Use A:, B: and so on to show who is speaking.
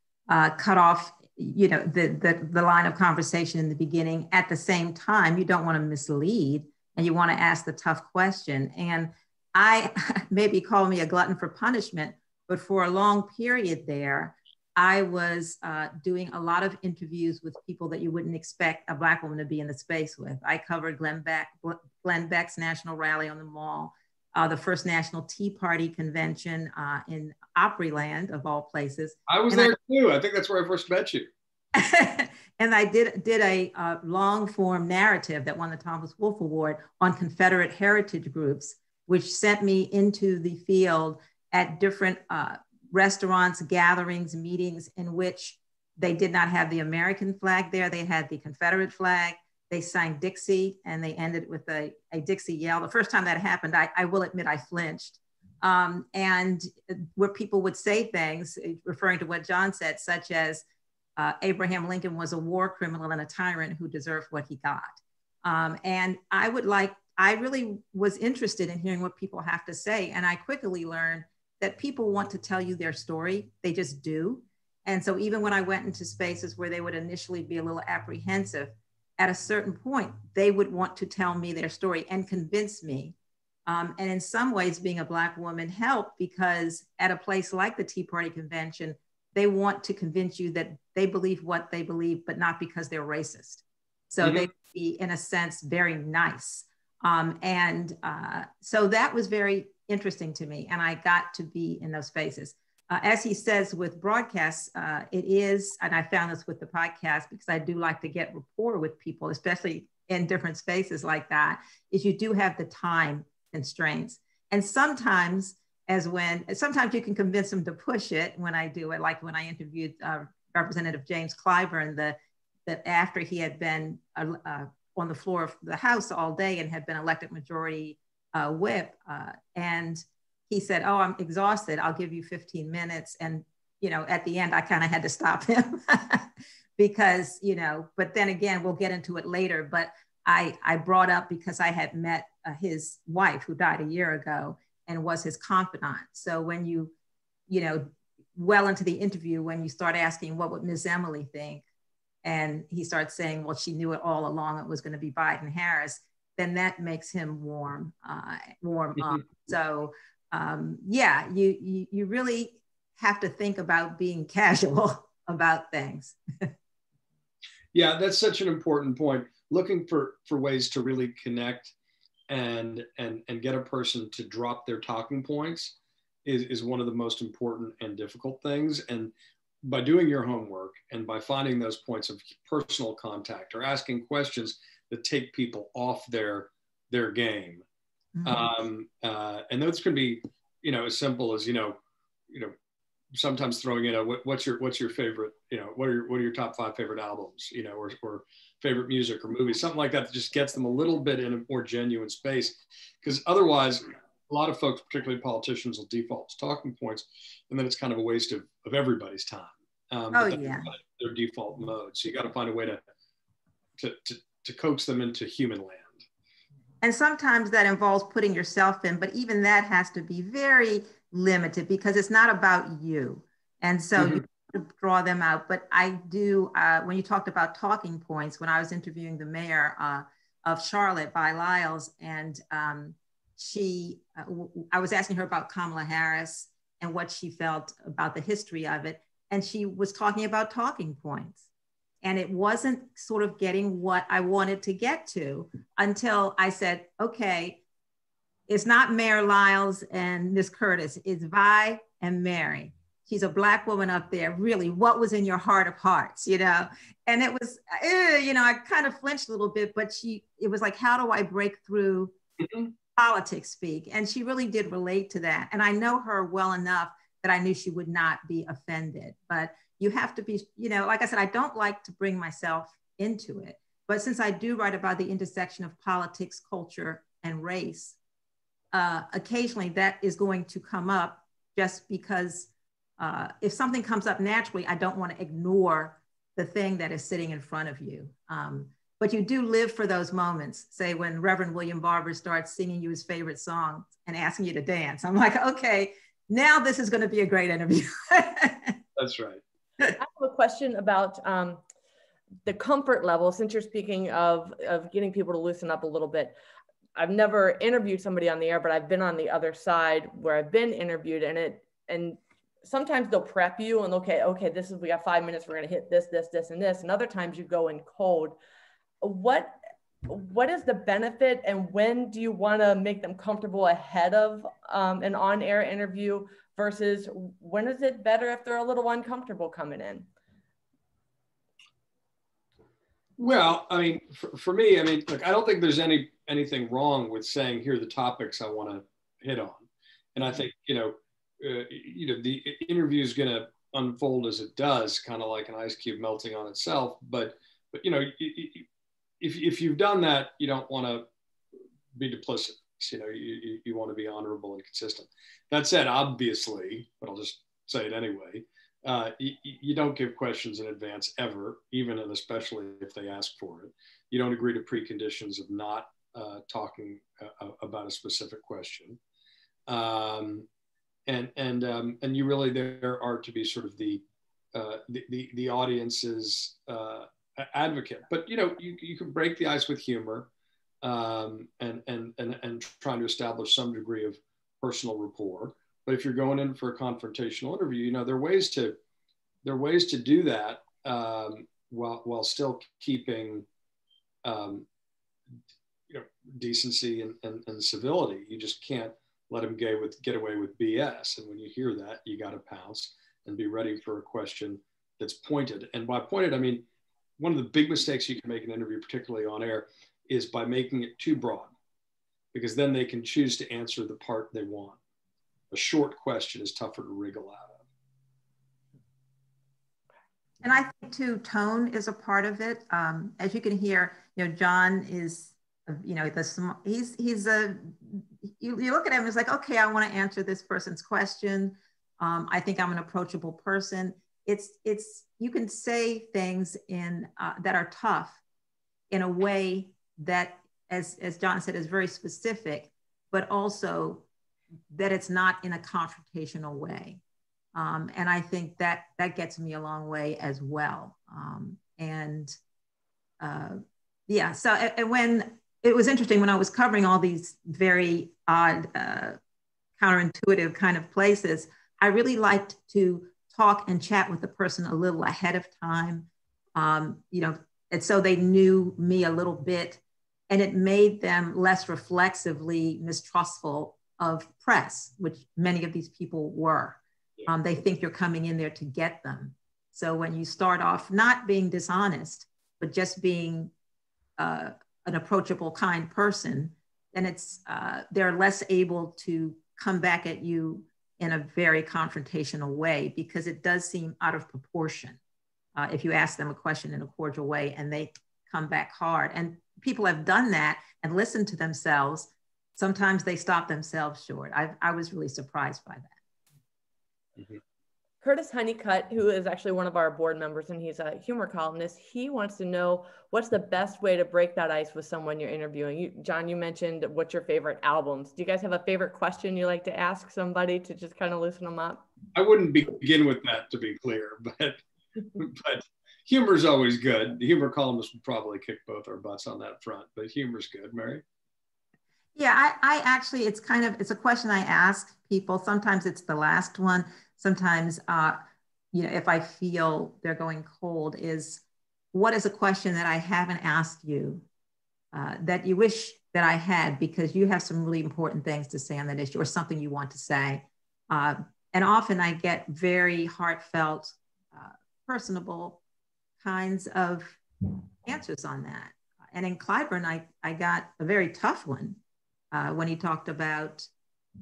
A: uh, cut off, you know, the, the, the line of conversation in the beginning. At the same time, you don't want to mislead and you want to ask the tough question. And I maybe call me a glutton for punishment, but for a long period there, I was uh, doing a lot of interviews with people that you wouldn't expect a Black woman to be in the space with. I covered Glenn, Beck, Glenn Beck's national rally on the mall, uh, the first National Tea Party convention uh, in Opryland, of all places.
B: I was and there I, too. I think that's where I first met you.
A: and I did, did a uh, long form narrative that won the Thomas Wolfe Award on Confederate heritage groups, which sent me into the field at different uh, restaurants, gatherings, meetings in which they did not have the American flag there. They had the Confederate flag. They sang Dixie and they ended with a, a Dixie yell. The first time that happened, I, I will admit I flinched. Um, and where people would say things, referring to what John said, such as uh, Abraham Lincoln was a war criminal and a tyrant who deserved what he got. Um, and I would like, I really was interested in hearing what people have to say. And I quickly learned that people want to tell you their story, they just do. And so even when I went into spaces where they would initially be a little apprehensive, at a certain point, they would want to tell me their story and convince me. Um, and in some ways, being a Black woman helped because at a place like the Tea Party Convention, they want to convince you that they believe what they believe, but not because they're racist. So mm-hmm. they be, in a sense, very nice. Um, and uh, so that was very interesting to me. And I got to be in those spaces. Uh, as he says with broadcasts, uh, it is, and I found this with the podcast because I do like to get rapport with people, especially in different spaces like that, is you do have the time constraints. And sometimes, as when, sometimes you can convince them to push it when I do it, like when I interviewed uh, Representative James Clyburn, the, that after he had been uh, uh, on the floor of the House all day and had been elected majority uh, whip. And he said, Oh, I'm exhausted. I'll give you 15 minutes. And, you know, at the end, I kind of had to stop him because, you know, but then again, we'll get into it later. But I, I brought up because I had met uh, his wife who died a year ago and was his confidant. So when you, you know, well into the interview, when you start asking, what would Ms. Emily think? And he starts saying, well, she knew it all along. It was going to be Biden Harris then that makes him warm, uh, warm up. So um, yeah, you, you you really have to think about being casual about things.
B: yeah, that's such an important point. Looking for for ways to really connect and and and get a person to drop their talking points is, is one of the most important and difficult things. And by doing your homework and by finding those points of personal contact or asking questions, that take people off their their game. Mm-hmm. Um, uh, and those can be, you know, as simple as you know, you know, sometimes throwing in a what, what's your what's your favorite, you know, what are your what are your top five favorite albums, you know, or or favorite music or movies, something like that that just gets them a little bit in a more genuine space. Because otherwise, a lot of folks, particularly politicians, will default to talking points, and then it's kind of a waste of, of everybody's time.
A: Um, oh yeah.
B: Their default mode. So you got to find a way to, to, to to coax them into human land.
A: And sometimes that involves putting yourself in, but even that has to be very limited because it's not about you. And so mm-hmm. you draw them out. But I do, uh, when you talked about talking points, when I was interviewing the mayor uh, of Charlotte, Vi Lyles, and um, she, uh, I was asking her about Kamala Harris and what she felt about the history of it. And she was talking about talking points and it wasn't sort of getting what I wanted to get to until I said, okay, it's not Mayor Lyles and Miss Curtis, it's Vi and Mary. She's a black woman up there. Really, what was in your heart of hearts, you know? And it was, eh, you know, I kind of flinched a little bit, but she, it was like, how do I break through mm-hmm. politics speak? And she really did relate to that. And I know her well enough that I knew she would not be offended. But you have to be, you know, like I said, I don't like to bring myself into it. But since I do write about the intersection of politics, culture, and race, uh, occasionally that is going to come up just because uh, if something comes up naturally, I don't want to ignore the thing that is sitting in front of you. Um, but you do live for those moments. Say when Reverend William Barber starts singing you his favorite song and asking you to dance. I'm like, okay, now this is going to be a great interview.
B: That's right.
C: I have a question about um, the comfort level. Since you're speaking of of getting people to loosen up a little bit, I've never interviewed somebody on the air, but I've been on the other side where I've been interviewed, and it and sometimes they'll prep you and okay, okay, this is we got five minutes, we're gonna hit this, this, this, and this, and other times you go in cold. What what is the benefit, and when do you want to make them comfortable ahead of um, an on-air interview versus when is it better if they're a little uncomfortable coming in?
B: Well, I mean, for, for me, I mean, look, I don't think there's any anything wrong with saying here are the topics I want to hit on, and I think you know, uh, you know, the interview is going to unfold as it does, kind of like an ice cube melting on itself. But but you know, if if you've done that, you don't want to be duplicitous. You know, you, you, want to be honorable and consistent. That said, obviously, but I'll just say it anyway uh, you, you, don't give questions in advance ever, even and especially if they ask for it. You don't agree to preconditions of not uh, talking uh, about a specific question. Um, and and um, and you really there are to be sort of the uh, the, the, the audience's uh, advocate. But you know you, you can break the ice with humor um, and, and and and trying to establish some degree of personal rapport. But if you're going in for a confrontational interview, you know there are ways to there are ways to do that um, while while still keeping um, you know decency and, and, and, civility. You just can't let them get with get away with BS. And when you hear that, you got to pounce and be ready for a question that's pointed. And by pointed, I mean one of the big mistakes you can make in an interview, particularly on air, is by making it too broad, because then they can choose to answer the part they want a short question is tougher to wriggle out of.
A: And I think too, tone is a part of it. Um, as you can hear, you know, John is, you know, the he's he's a you, you look at him, it's like, okay, I want to answer this person's question. Um, I think I'm an approachable person. It's it's you can say things in uh, that are tough in a way that, as as John said, is very specific, but also that it's not in a confrontational way. Um, and I think that that gets me a long way as well. Um, and uh, yeah, so and when it was interesting when I was covering all these very odd, uh, counterintuitive kind of places, I really liked to talk and chat with the person a little ahead of time, um, you know, and so they knew me a little bit, and it made them less reflexively mistrustful of press, which many of these people were. Um, they think you're coming in there to get them. So when you start off not being dishonest, but just being uh, an approachable, kind person, then it's uh, they're less able to come back at you in a very confrontational way because it does seem out of proportion uh, if you ask them a question in a cordial way and they come back hard. And people have done that and listened to themselves sometimes they stop themselves short. I, I was really surprised by that.
C: Mm-hmm. Curtis Honeycutt, who is actually one of our board members and he's a humor columnist, he wants to know what's the best way to break that ice with someone you're interviewing. You, John, you mentioned what's your favorite albums. Do you guys have a favorite question you like to ask somebody to just kind of loosen them up?
B: I wouldn't begin with that to be clear, but but humor is always good. The humor columnist would probably kick both our butts on that front, but humor's good, Mary.
A: Yeah, I, I actually, it's kind of, it's a question I ask people. Sometimes it's the last one. Sometimes, uh, you know, if I feel they're going cold, is what is a question that I haven't asked you uh, that you wish that I had because you have some really important things to say on that issue or something you want to say. Uh, and often I get very heartfelt, uh, personable kinds of answers on that. And in Clyburn, I, I got a very tough one uh, when he talked about